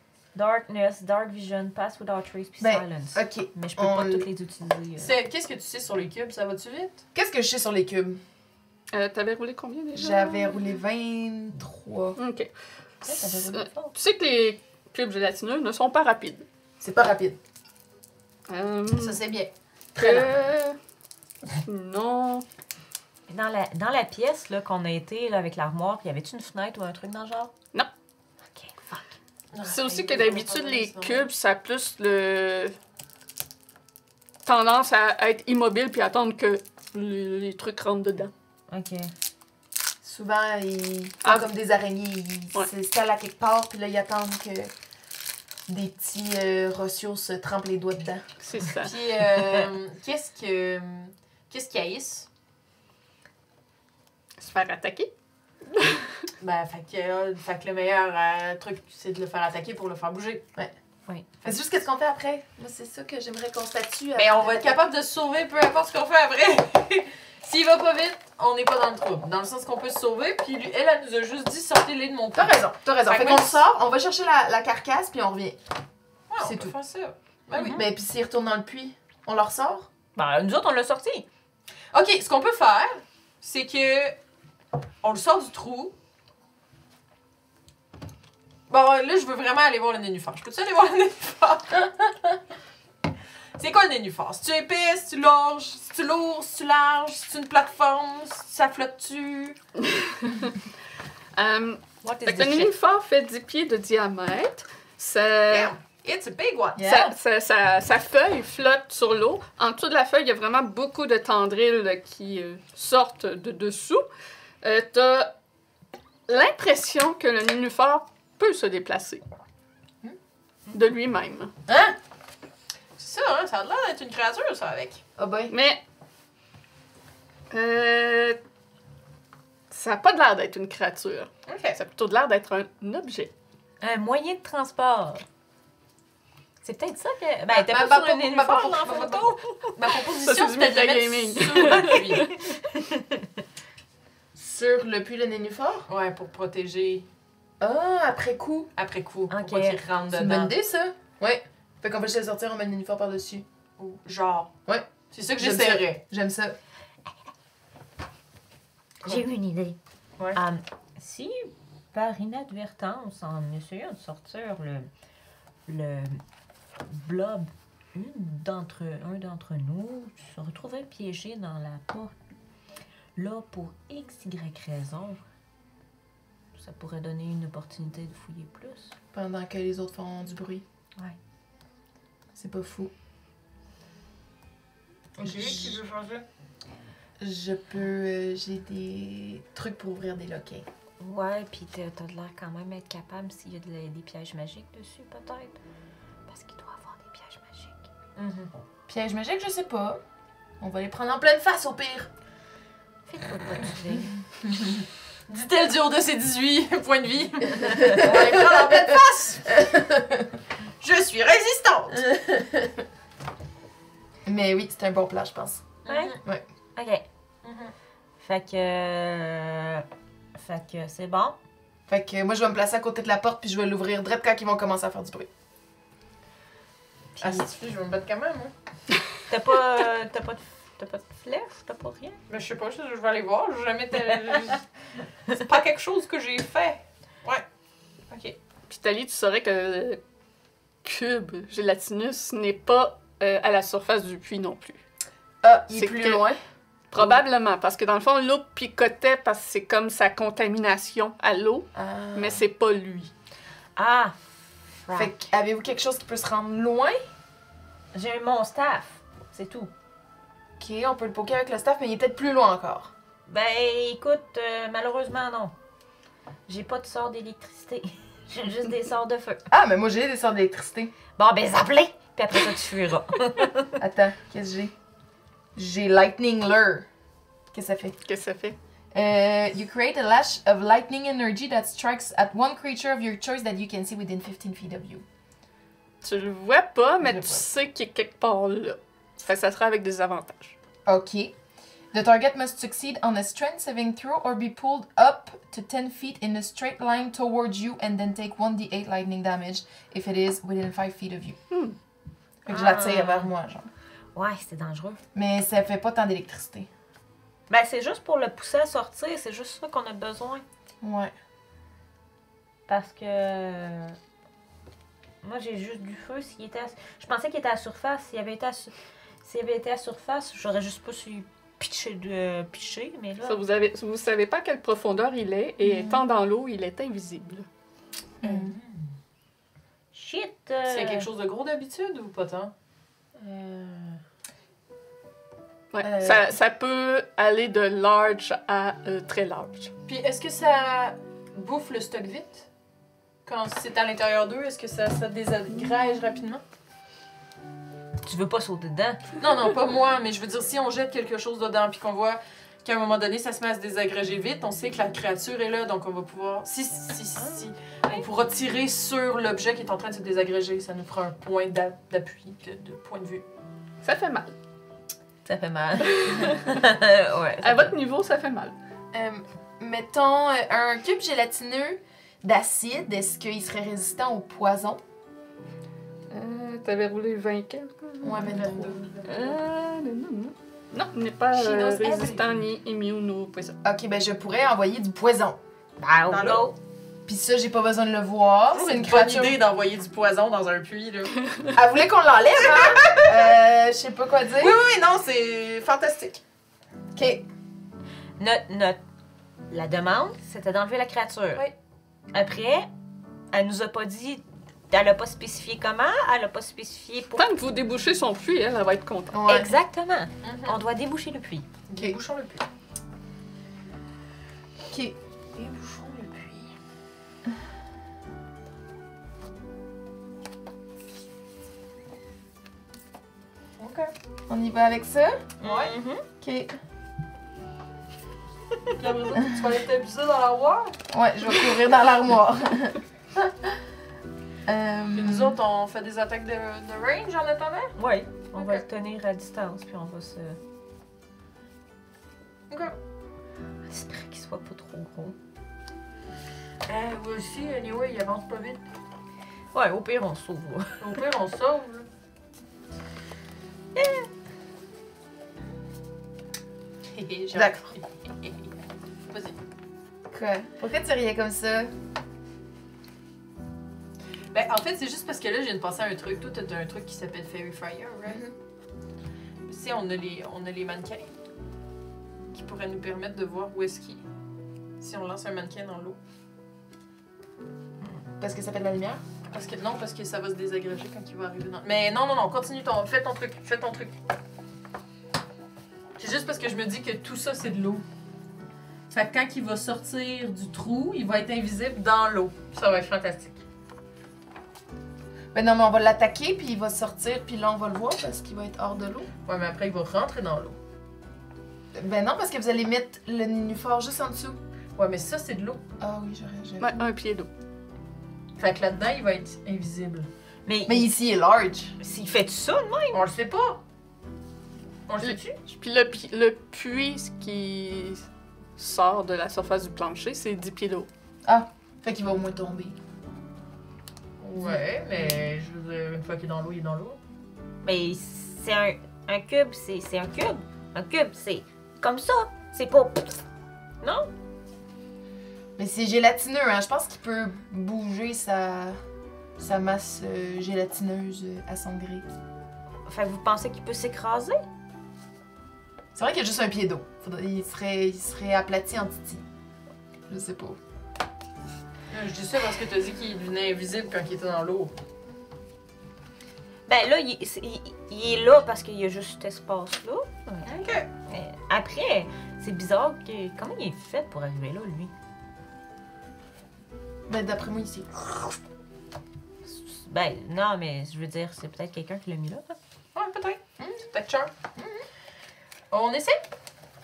Darkness, Dark Vision, Pass Without Trace puis Ben, Silence. Ok. Mais je peux on- pas toutes les utiliser. euh. C'est- Qu'est-ce que tu sais sur les cubes? Ça va-tu vite? Qu'est-ce que je sais sur les cubes? Euh, T'avais roulé combien déjà? J'avais roulé 23. Ok. j'avais roulé Euh, fort. Tu sais que les cubes gélatineux ne sont pas rapides. C'est pas rapide. Euh, Ça, c'est bien. très Non. Dans la, dans la pièce là, qu'on a été là, avec l'armoire, y avait-tu une fenêtre ou un truc dans le genre? Non. Ok, fuck. Ah, C'est aussi que d'habitude, les cubes, ça a plus le. tendance à être immobile puis attendre que le- les trucs rentrent dedans. Ok. Souvent, ils font Ah. comme des araignées. Ils Ouais. s'installent à quelque part, puis là, ils attendent que des petits euh, rotiaux se trempent les doigts dedans. C'est ça. Puis, euh, qu'est-ce que. Qu'est-ce qu'ils haïssent? Se faire attaquer. Ben, fait que, euh, fait que le meilleur euh, truc, c'est de le faire attaquer pour le faire bouger. Mais C'est juste qu'est-ce qu'on fait après. Moi, c'est ça que j'aimerais qu'on statue. Mais on va être capable de se sauver peu importe ce qu'on fait après. S'il va pas vite, on n'est pas dans le trouble. Dans le sens qu'on peut se sauver, puis lui- elle, elle nous a juste dit sortez-les de mon T'as corps. raison, t'as raison. Fait Fait que qu'on même- sort, on va chercher la, la carcasse, puis on revient. Ouais, on C'est peut tout. Mhm. faire ça. Ben oui. Mais puis s'ils retournent dans le puits, on leur sort? Ben, nous autres, on l'a sorti. Ok, ce qu'on peut faire, c'est que. On le sort du trou. Bon, euh, là, je veux vraiment aller voir le nénuphar. Je peux-tu aller voir le nénuphar? c'est quoi le nénuphar? C'est-tu épais? C'est-tu large? C'est-tu lourd? C'est-tu large? C'est-tu une plateforme? Ça flotte-tu? Euh, What fait que le nénuphar fait 10 pieds de diamètre. Ça. Damn, Euh, It's a big one. Sa, sa- sa- sa feuille flotte sur l'eau. En dessous de la feuille, il y a vraiment beaucoup de tendrilles qui euh, sortent de dessous. Euh, T'as l'impression que le nénuphar peut se déplacer de lui-même. C'est ça, hein? Ça a l'air d'être une créature, ça, avec. Ah ben. Mais euh, ça n'a pas de l'air d'être une créature. Ok. Ça a plutôt de l'air d'être un objet. Un moyen de transport. C'est peut-être ça que. Ben, Ma- t'es ma- pas ma- sur le ma- nénuphar ma- dans la ma- photo. Ma Ça, c'est proposition, du c'était de le metagaming. mettre sur le puits. Sur le puits, le nénuphar? Ouais, pour protéger Ah, après coup. après coup. Pour Ok. pas qu'il rentre C'est une bonne dedans. idée, ça? Ouais. Fait qu'on va juste le sortir, on met le nénuphar par-dessus. Ou genre. Ouais. C'est ça que J'aime j'essaierais. J'aime ça. J'ai eu une idée. Ouais. Euh, si, par inadvertance, en essayant de sortir le, le blob, une d'entre, un d'entre nous se retrouvait piégé dans la porte, là, pour x, y raison, ça pourrait donner une opportunité de fouiller plus. Pendant que les autres font du bruit. Ouais. C'est pas fou. J'ai qui veut faire ça. Je peux. euh, J'ai des trucs pour ouvrir des loquets. Ouais, puis t'as t'as de l'air quand même être capable s'il y a de- des pièges magiques dessus, peut-être. Parce qu'il doit avoir des pièges magiques. Piège magique, je sais pas. On va les prendre en pleine face au pire. Faites votre jet. Dit-elle du haut de ses 18 points de vie. On va les prendre en pleine face! Je suis résistante! Mais oui, c'est un bon plat, je pense. Ouais? Ouais. Ok. Mhm. Fait que. euh, Fait que c'est bon. Fait que moi, je vais me placer à côté de la porte, puis je vais l'ouvrir direct quand ils vont commencer à faire du bruit. Ah, si tu fais, je vais me battre quand même. Hein. T'as pas, euh, t'as pas, de- t'as pas de flèche, t'as pas rien. Mais je sais pas, je je vais aller voir. J'ai jamais. été- C'est pas quelque chose que j'ai fait. Ouais. Ok. Puis Thalie, tu saurais que le cube gélatinus n'est pas euh, à la surface du puits non plus. Ah, il est C'est plus que- loin. Probablement, parce que dans le fond, l'eau picotait parce que c'est comme sa contamination à l'eau, Ah. mais c'est pas lui. Ah! Fait que, avez-vous quelque chose qui peut se rendre loin? J'ai mon staff, c'est tout. Ok, on peut le poker avec le staff, mais il est peut-être plus loin encore. Ben écoute, euh, malheureusement non. J'ai pas de sort d'électricité. J'ai juste des sorts de feu. Ah, mais moi, j'ai des sorts d'électricité. Bon, ben appelez! Puis après ça, tu fuiras. Attends, qu'est-ce que j'ai? J'ai Lightning Lure. Qu'est-ce que ça fait? Qu'est-ce que ça fait? Euh, you create a lash of lightning energy that strikes at one creature of your choice that you can see within 15 feet of you. Tu le vois pas, mais Je le tu vois. sais qu'il est quelque part là. Fait que ça sera avec des avantages. Ok. The target must succeed on a strength saving throw or be pulled up to 10 feet in a straight line towards you and then take 1d8 lightning damage if it is within 5 feet of you. Hmm. Fait que je l'attire vers moi, genre. Ouais, c'est dangereux. Mais ça fait pas tant d'électricité. Ben c'est juste pour le pousser à sortir, c'est juste ça qu'on a besoin. Ouais. Parce que. euh, Moi, j'ai juste du feu. S'il était à- Je pensais qu'il était à la surface. S'il avait été à, su- s'il avait été à surface, j'aurais juste pas su pitcher, de... pitcher mais là. Ah. Euh, Ça, vous, avez, vous savez pas à quelle profondeur il est, et Mm-hmm. étant dans l'eau, il est invisible. Hmm. Shit! C'est euh, quelque chose de gros d'habitude ou pas tant? Ouais. Euh. Ça, ça peut aller de large à euh, très large. Puis est-ce que ça bouffe le stock vite? Quand c'est à l'intérieur d'eux, est-ce que ça, ça désagrège rapidement? Tu veux pas sauter dedans? Non, non, pas moi, mais je veux dire, si on jette quelque chose dedans puis qu'on voit qu'à un moment donné, ça se met à se désagréger vite, on sait que la créature est là, donc on va pouvoir. Si, si, si, si, si, on pourra tirer sur l'objet qui est en train de se désagréger. Ça nous fera un point d'a- d'appui, de, de point de vue. Ça fait mal. Ça fait mal. ouais. Ah, À votre niveau, ça fait mal. Hmm. mettons, euh, un cube gélatineux d'acide, est-ce qu'il serait résistant au poison? Euh, T'avais roulé 20 quelques? Ouais, 23. Euh, non, non, non. Non, il n'est pas She euh, knows résistant ni immune au poison. Ok, ben je pourrais envoyer du poison. Bah, Dans l'eau. Puis ça, j'ai pas besoin de le voir. Oh, Ah, C'est C'est une une bonne créature. idée d'envoyer du poison dans un puits, là. Elle voulait qu'on l'enlève, hein? Euh, je sais pas quoi dire. Oui, oui, non, c'est fantastique. Ok. Notre, notre- La demande, c'était d'enlever la créature. Oui. Après, elle nous a pas dit. Elle a pas spécifié comment, elle a pas spécifié pour. Tant que vous débouchez son puits, elle, elle va être contente. Ouais. Exactement. Mm-hmm. On doit déboucher le puits. Ok. Bouchons le puits. Ok. Débouchons le puits. Ok. On y va avec ça? Ouais. Mhm. Ok. Puis après ça, tu vas aller t'abuser dans l'armoire. Ouais, je vais courir dans l'armoire. Euh, Puis nous autres, on fait des attaques de, de range en attendant. Oui, on va Ok. le tenir à distance, puis on va se. Ok. J'espère qu'il soit pas trop gros. Eh, vous aussi, anyway, il avance pas vite. Ouais, au pire, on s'ouvre. Au pire, on sauve. là. Hé, hé, j'ai- D'accord. Vas-y. Quoi? Pourquoi tu riais comme ça? Ben, en fait, c'est juste parce que là, je viens de penser à un truc. Toi, t'as un truc qui s'appelle Fairy Fire, right? Tu sais, on a, les, on a les mannequins qui pourraient nous permettre de voir où est-ce qu'il est. Si on lance un mannequin dans l'eau. Parce que ça fait de la lumière? Parce que non, parce que ça va se désagréger quand il va arriver dans. Mais non, non, non, continue ton. Fais ton truc, fais ton truc. C'est juste parce que je me dis que tout ça, c'est de l'eau. Fait que quand il va sortir du trou, il va être invisible dans l'eau. Ça va être fantastique. Ben non, mais on va l'attaquer, puis il va sortir, puis là, on va le voir parce qu'il va être hors de l'eau. Ouais, mais après, il va rentrer dans l'eau. Ben non, parce que vous allez mettre le nénuphar juste en dessous. Ouais, mais ça, c'est de l'eau. Ah oui, j'aurais j'aurais- Ouais, un pied d'eau. Fait que là-dedans, il va être invisible. Mais, Mais il, ici, il est large. s'il fait tout ça, non? On le sait pas. On le sait-tu? Puis le, pi- le puits ce qui sort de la surface du plancher, c'est 10 pieds d'eau. Fait qu'il va au moins tomber. Ouais, mais je veux dire, une fois qu'il est dans l'eau, il est dans l'eau. Mais c'est un, un cube, c'est c'est un cube. Un cube, c'est comme ça. C'est pas. Mais c'est gélatineux, hein. Je pense qu'il peut bouger sa, sa masse euh, gélatineuse euh, à son gré. Fait que vous pensez qu'il peut s'écraser? C'est vrai qu'il y a juste un pied d'eau. Faudrait- Il serait, il serait aplati en titi. Je sais pas. Euh, Je dis ça parce que t'as dit qu'il devenait invisible quand il était dans l'eau. Ben là, il, c'est- il- il est là parce qu'il y a juste cet espace-là. Ok. Mais après, c'est bizarre que. Comment il est fait pour arriver là, lui? Ben d'après moi, ici. Ben non, mais je veux dire, c'est peut-être quelqu'un qui l'a mis là. Ouais, peut-être. Hmm, c'est peut-être cher. On essaie?